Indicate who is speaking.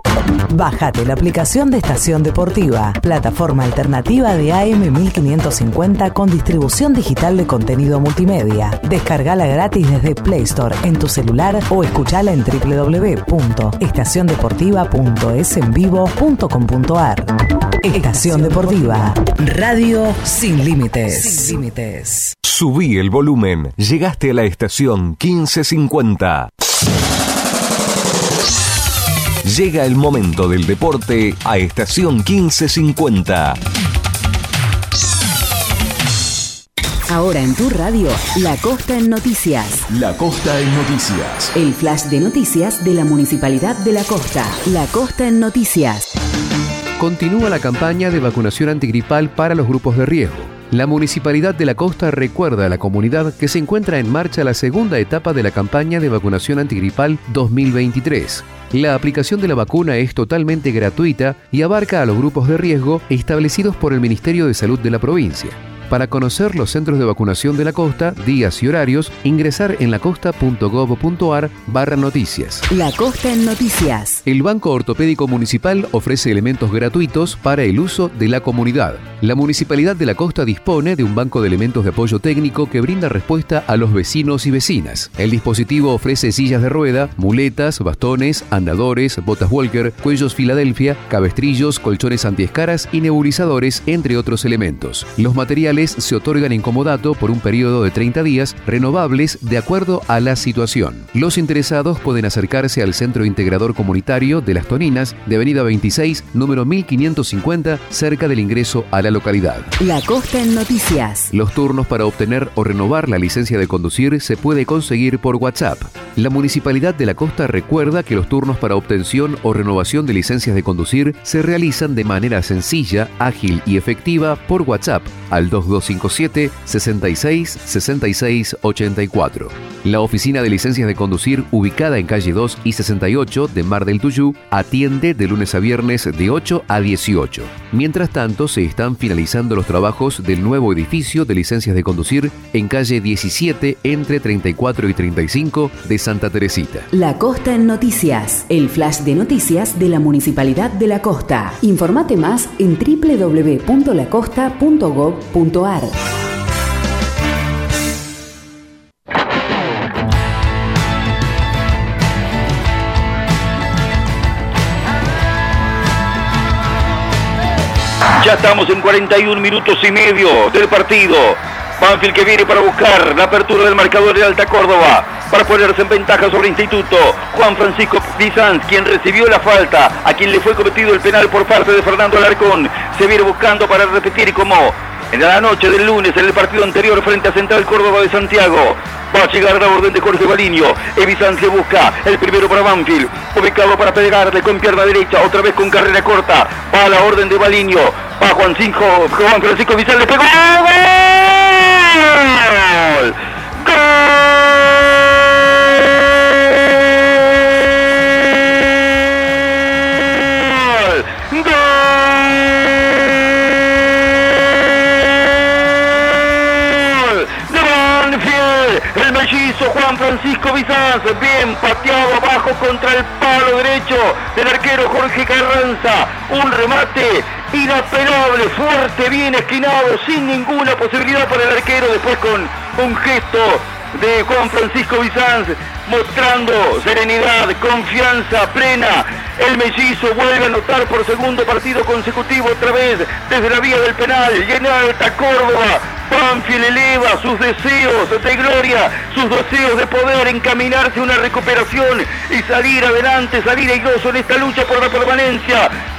Speaker 1: Bájate la aplicación de Estación Deportiva, plataforma alternativa de AM 1550 con distribución digital de contenido multimedia. Descargala gratis desde Play Store en tu celular o escuchala en www.estaciondeportiva.esenvivo.com.ar. Estación Deportiva, radio sin límites. Sin límites.
Speaker 2: Subí el volumen. Llegaste a la estación 1550. Llega el momento del deporte a estación 1550.
Speaker 3: Ahora en tu radio, La Costa en Noticias.
Speaker 2: La Costa en Noticias.
Speaker 3: El flash de noticias de la Municipalidad de La Costa. La Costa en Noticias.
Speaker 4: Continúa la campaña de vacunación antigripal para los grupos de riesgo. La Municipalidad de la Costa recuerda a la comunidad que se encuentra en marcha la segunda etapa de la campaña de vacunación antigripal 2023. La aplicación de la vacuna es totalmente gratuita y abarca a los grupos de riesgo establecidos por el Ministerio de Salud de la provincia. Para conocer los centros de vacunación de la costa, días y horarios, ingresar en lacosta.gov.ar barra noticias.
Speaker 3: La Costa en Noticias.
Speaker 4: El Banco Ortopédico Municipal ofrece elementos gratuitos para el uso de la comunidad. La Municipalidad de la Costa dispone de un banco de elementos de apoyo técnico que brinda respuesta a los vecinos y vecinas. El dispositivo ofrece sillas de rueda, muletas, bastones, andadores, botas Walker, cuellos Filadelfia, cabestrillos, colchones antiescaras y nebulizadores, entre otros elementos. Los materiales se otorgan en comodato por un periodo de 30 días, renovables de acuerdo a la situación. Los interesados pueden acercarse al Centro Integrador Comunitario de Las Toninas, de Avenida 26, número 1550, cerca del ingreso a la localidad.
Speaker 3: La Costa en Noticias.
Speaker 4: Los turnos para obtener o renovar la licencia de conducir se puede conseguir por WhatsApp. La Municipalidad de la Costa recuerda que los turnos para obtención o renovación de licencias de conducir se realizan de manera sencilla, ágil y efectiva por WhatsApp al 2257 66 66 84. La oficina de licencias de conducir, ubicada en calle 2 y 68 de Mar del Tuyú, atiende de lunes a viernes de 8 a 18. Mientras tanto, se están finalizando los trabajos del nuevo edificio de licencias de conducir en calle 17 entre 34 y 35 de Santa Teresita.
Speaker 3: La Costa en Noticias, el flash de noticias de la Municipalidad de la Costa. Informate más en www.lacosta.gov.ar.
Speaker 5: Ya estamos en 41 minutos y medio del partido. Banfield que viene para buscar la apertura del marcador de Alta Córdoba para ponerse en ventaja sobre Instituto. Juan Francisco Pizanz, quien recibió la falta, a quien le fue cometido el penal por parte de Fernando Alarcón, se viene buscando para repetir como en la noche del lunes en el partido anterior frente a Central Córdoba de Santiago. Va a llegar la orden de Jorge Baliño. Evizan busca el primero para Banfield. Ubicado para pegarle con pierna derecha. Otra vez con carrera corta. Va a la orden de Baliño. Va Juan, Cinco, Juan Francisco Vizal. Le pegó. ¡Gol! ¡Gol! Juan Francisco Bizanz, bien pateado abajo contra el palo derecho del arquero Jorge Carranza. Un remate inapelable, fuerte, bien esquinado, sin ninguna posibilidad para el arquero. Después con un gesto de Juan Francisco Bizanz mostrando serenidad, confianza plena. El mellizo vuelve a anotar por segundo partido consecutivo otra vez desde la vía del penal y en alta Córdoba. Banfield eleva sus deseos de gloria, sus deseos de poder encaminarse a una recuperación y salir adelante, salir airoso en esta lucha por la permanencia.